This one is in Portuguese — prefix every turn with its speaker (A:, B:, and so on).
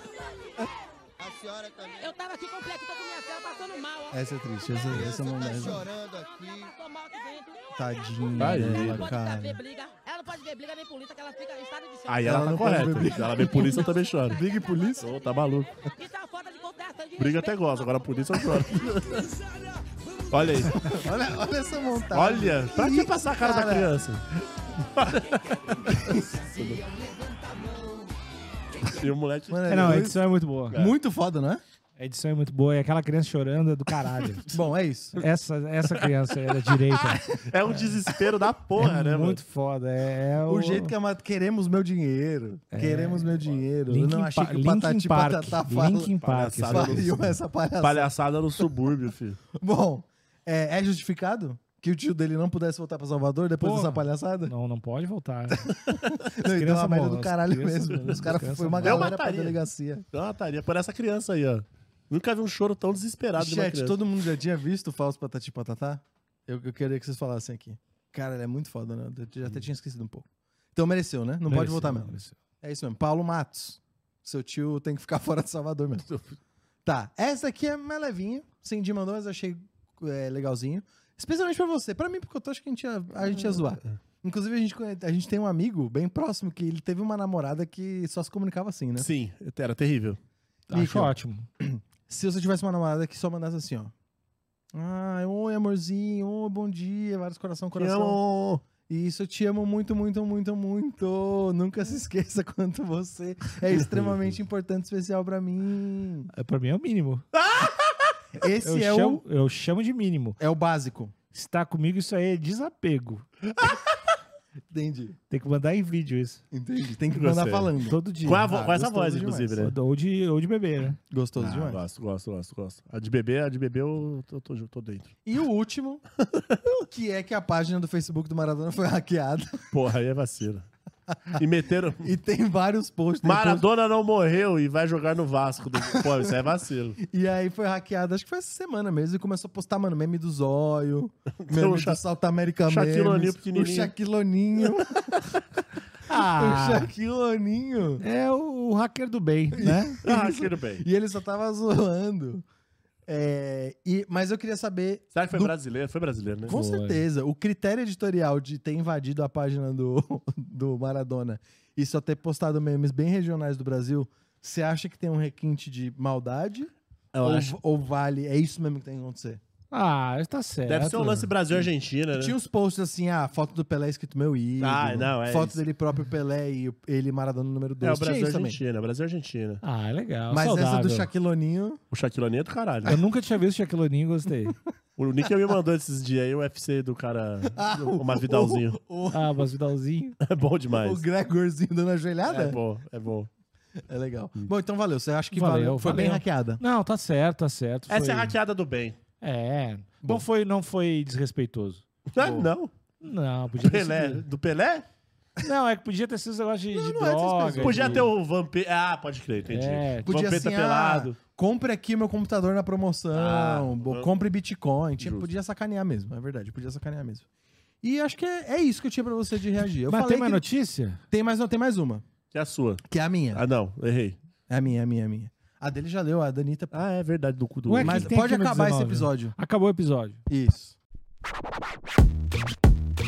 A: A senhora também.
B: Eu tava aqui completo, tô com minha tela passando mal, ó.
C: Essa é triste, essa, essa
A: Criança
C: não
A: tá
C: leva.
A: chorando aqui.
B: Passou mal aqui dentro.
C: Tadinha
D: Vai
B: Ela não
C: dela,
B: pode
C: cara.
B: ver briga. Ela não pode ver briga nem polícia, que ela fica em estado de choque.
D: Aí
C: Ela
D: ela,
C: não
D: tá
C: pode ver
D: correta.
C: briga.
D: Se ela vê polícia, eu também choro. Briga e polícia? Ô, tá maluco.
B: E tá falta de consideração de
D: Briga
B: respeito
D: até gosta,
B: com
D: agora a polícia eu choro. Olha aí.
C: Olha, olha essa montagem.
D: Olha, pra que passar a cara da
C: Cara.
D: criança? e o moleque. um
C: Mano,
E: É, não, a
C: dois-
E: edição é muito boa.
C: Muito foda, não é?
E: A edição é muito boa. E aquela criança chorando é do caralho.
C: Bom, é isso.
E: Essa, essa criança é da direita.
D: É um desespero da porra,
E: É
D: né, mano?
E: muito foda. É, é
C: O jeito que a Mata... Queremos meu dinheiro. Queremos meu dinheiro. Eu
E: Linkin
C: não achei
E: Pa-
C: que o
E: Linkin
C: Patati tá
E: Park.
C: Patatá fala...
E: Linkin Park,
D: Palhaçada
E: sabe?
C: Pariu essa palhaçada.
D: Palhaçada no subúrbio, filho.
C: Bom, é, é justificado que o tio dele não pudesse voltar pra Salvador depois
E: Porra.
C: dessa palhaçada?
E: Não, não pode voltar.
C: Não, então
E: crianças
C: a merda
E: morrem,
C: do
E: as
C: caralho
E: crianças-
C: mesmo.
E: as
C: Os caras
E: crianças
C: foi uma
E: morrem.
D: Eu
C: galera pra
D: mataria.
C: delegacia.
D: Então, Natalia, por essa criança aí, ó. Nunca vi um choro tão desesperado de uma
C: Chat,
D: criança.
C: todo mundo já tinha visto o Falso Patati Patatá? Eu, eu queria que vocês falassem aqui. Cara, ele é muito foda, né? Eu já até tinha esquecido um pouco. Então mereceu, né? Não pode voltar mesmo. É isso mesmo. Paulo Matos. Seu tio tem que ficar fora de Salvador mesmo. tá, essa aqui é mais levinha. Cindy mandou, mas eu achei é, legalzinho. Especialmente pra você. Pra mim, porque eu tô, acho que a gente ia, a
D: É,
C: gente ia zoar. Inclusive, a gente, conhe- a gente tem um amigo bem próximo que ele teve uma namorada que só se comunicava assim, né?
D: Sim, era terrível.
E: Acho
C: Níquel.
E: ótimo.
C: Se você tivesse uma namorada que só mandasse assim, ó. Ah, oi, amorzinho, oi, bom dia, vários coração,
D: Te
C: coração.
D: amo.
C: Isso, eu te amo muito, muito, muito, muito. Nunca se esqueça quanto você é extremamente importante, especial pra mim.
E: É, Pra mim é o mínimo. Eu,
C: Esse é
E: chamo,
C: o
E: eu chamo de mínimo.
C: é o básico.
E: Se tá comigo, isso aí é desapego.
C: Entendi.
E: Tem que mandar em vídeo isso.
C: Entendi. Tem que
D: Gostei.
C: mandar falando.
E: Todo dia.
D: Com, a vo-
C: Ah,
D: com essa
C: gostoso
D: voz,
C: demais.
D: inclusive, né?
E: Ou de, ou de bebê, né?
C: Gostoso
D: Ah,
C: demais.
D: gosto, gosto, gosto, gosto. A de bebê, a de bebê eu tô, tô, tô dentro.
C: E o último, que é que a página do Facebook do Maradona foi hackeada
D: Porra, aí é vacila. E meteram.
C: e tem vários posts. tem post-
D: Maradona não morreu e vai jogar no Vasco. Do... Pô, isso é vacilo.
C: E aí foi hackeada, acho que foi essa semana mesmo, e começou a postar, mano, meme do zóio,
D: o
C: meme
D: um Sha-
C: do Salta América
D: Shaquiloninho
C: Memes, o
D: pequenininho.
C: Shaquiloninho, o
E: Ah,
C: Shaquiloninho.
E: é o, o hacker do bem, né?
D: Ah, tudo bem.
C: E ele só tava zoando. É, e, mas eu queria saber,
D: Será que foi
C: Do-
D: brasileiro? Foi brasileiro, né?
C: com
E: Foi.
C: certeza, o critério editorial de ter invadido a página do, do Maradona e só ter postado memes bem regionais do Brasil, você acha que tem um requinte de maldade?
D: Eu
C: ou,
D: acho.
C: ou vale, é isso mesmo que tem que acontecer?
E: Ah, tá certo.
D: Deve ser um lance Brasil-Argentina, né?
C: é, Tinha uns posts assim, ah, foto do Pelé escrito meu ídolo.
D: Ah, não, é
C: Foto
D: isso.
C: dele próprio Pelé e ele Maradona número 2.
D: É o
C: Tinha isso também.
D: Brasil-Argentina, Brasil-Argentina.
E: Ah, é legal.
C: Mas
E: saudável.
C: essa do Shaquiloninho,
D: O Shaquiloninho é do caralho.
E: Eu nunca tinha visto Shaquiloninho e gostei.
D: O Nick me mandou esses dias aí o UFC do cara, uma Vidalzinho.
C: o,
E: Ah, mas Vidalzinho.
D: É bom
C: o
D: demais.
C: Gregorzinho dando ajoelhada,
D: É bom, é bom.
C: é, legal. Bom, então valeu. Você acha que
E: Hum. Valeu,
C: valeu, foi bem
E: valeu.
C: hackeada.
E: Não, tá certo, tá certo.
D: Essa é
E: foi-
D: a hackeada do bem.
E: É. Não foi, não foi desrespeitoso.
D: Ah, não.
E: Não, podia ter
D: Pelé.
E: sido.
D: Do Pelé?
E: Não, é que podia ter sido esse negócio de, de
C: não é
E: droga.
C: desrespeitoso.
D: Podia
E: de-
D: ter o Vampeta. Ah, pode crer, entendi.
E: É,
C: Podia
D: Vampeta
C: assim,
D: pelado.
C: ah, compre aqui meu computador na promoção,
D: Ah,
C: bo-
D: eu-
C: compre Bitcoin. Tinha,
D: Justo.
C: podia sacanear mesmo, é verdade, podia sacanear mesmo. E acho que é, é isso que eu tinha pra você de reagir. Eu
E: Mas
C: falei
E: tem mais
C: que-
E: notícia?
C: tem mais não, tem mais uma,
D: Que é a sua.
C: que é a minha.
D: Ah, não, errei.
C: É a minha, é a minha, é a minha. A dele já leu, a Danita.
D: Ah, é verdade, do cu do.
E: Ué, que
C: Mas
E: tem
C: pode
E: aqui no
C: acabar esse
E: 19?
C: episódio.
E: Acabou o episódio.
C: Isso.